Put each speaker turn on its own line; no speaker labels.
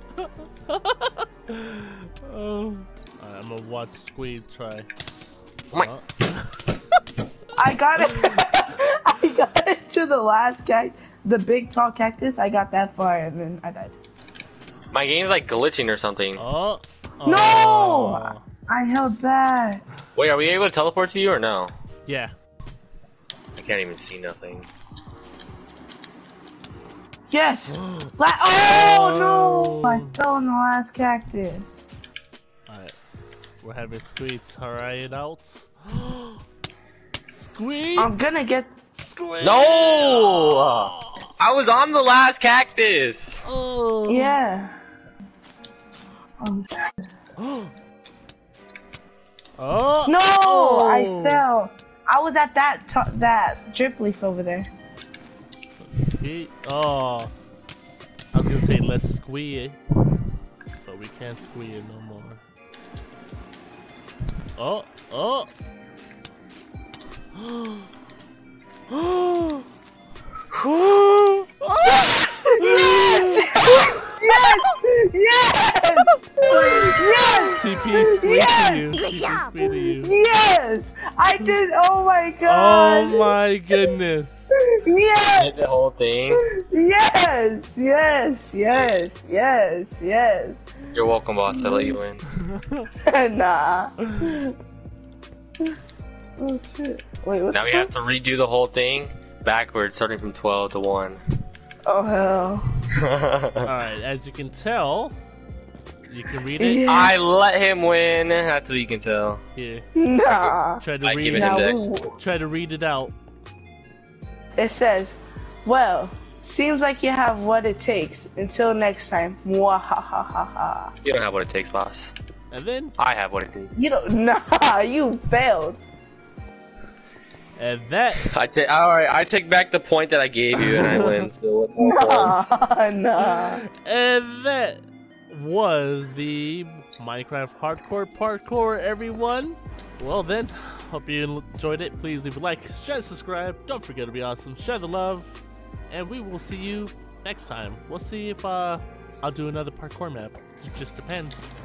Oh. Alright, I'm gonna watch Squeed try.
Oh
Oh.
I got it. I got it to the last cactus, the big tall cactus. I got that far and then I died.
My game's like glitching or something.
Oh.
No!
Oh.
I held back.
Wait, are we able to teleport to you or no?
Yeah.
I can't even see nothing.
Yes. La oh no! Oh. I
Oh.
fell in the last cactus.
Alright. We're having Squeed try it out. Squeed!
I'm gonna get.
Squeed!
No! I was on the last cactus.
Oh!
Yeah. Um,
oh!
no! I
Oh.
fell. I was at that t- that drip leaf over there.
Squeed. Oh. I was gonna say let's squeeze. But we can't squeeze no more. Oh! Oh! Oh! Oh!
Yes! yes! Yes! Yes!
TP squeeze
Yes!
to you.
Good
TP
job.
you.
Yes! I did. Oh my
oh
god.
Oh my goodness.
Yes!
Did the whole thing. You're welcome, boss. I let you win.
nah. Oh shit! Wait, what's
Now we have to redo the whole thing backwards, starting from 12 to 1.
Oh hell!
Alright, as you can tell, you can read it
Yeah.
I let him win. That's what you can tell.
Yeah.
Nah.
Try to
I
read
give
it.
it him
we,
Try to read it out.
it says, "Well, seems like you have what it takes. Until next time." Mwahahaha.
You don't have what it takes, boss.
And then,
I have what it takes.
You don't. Nah, you failed.
and that
I take. All right, I take back the point that I gave you, and I win. So what?
Nah, nah.
and that was the Minecraft Hardcore Parkour, everyone. Well then, hope you enjoyed it. Please leave a like, share, subscribe. Don't forget to be awesome. Share the love, and we will see you next time. We'll see if uh, I'll do another parkour map. It just depends.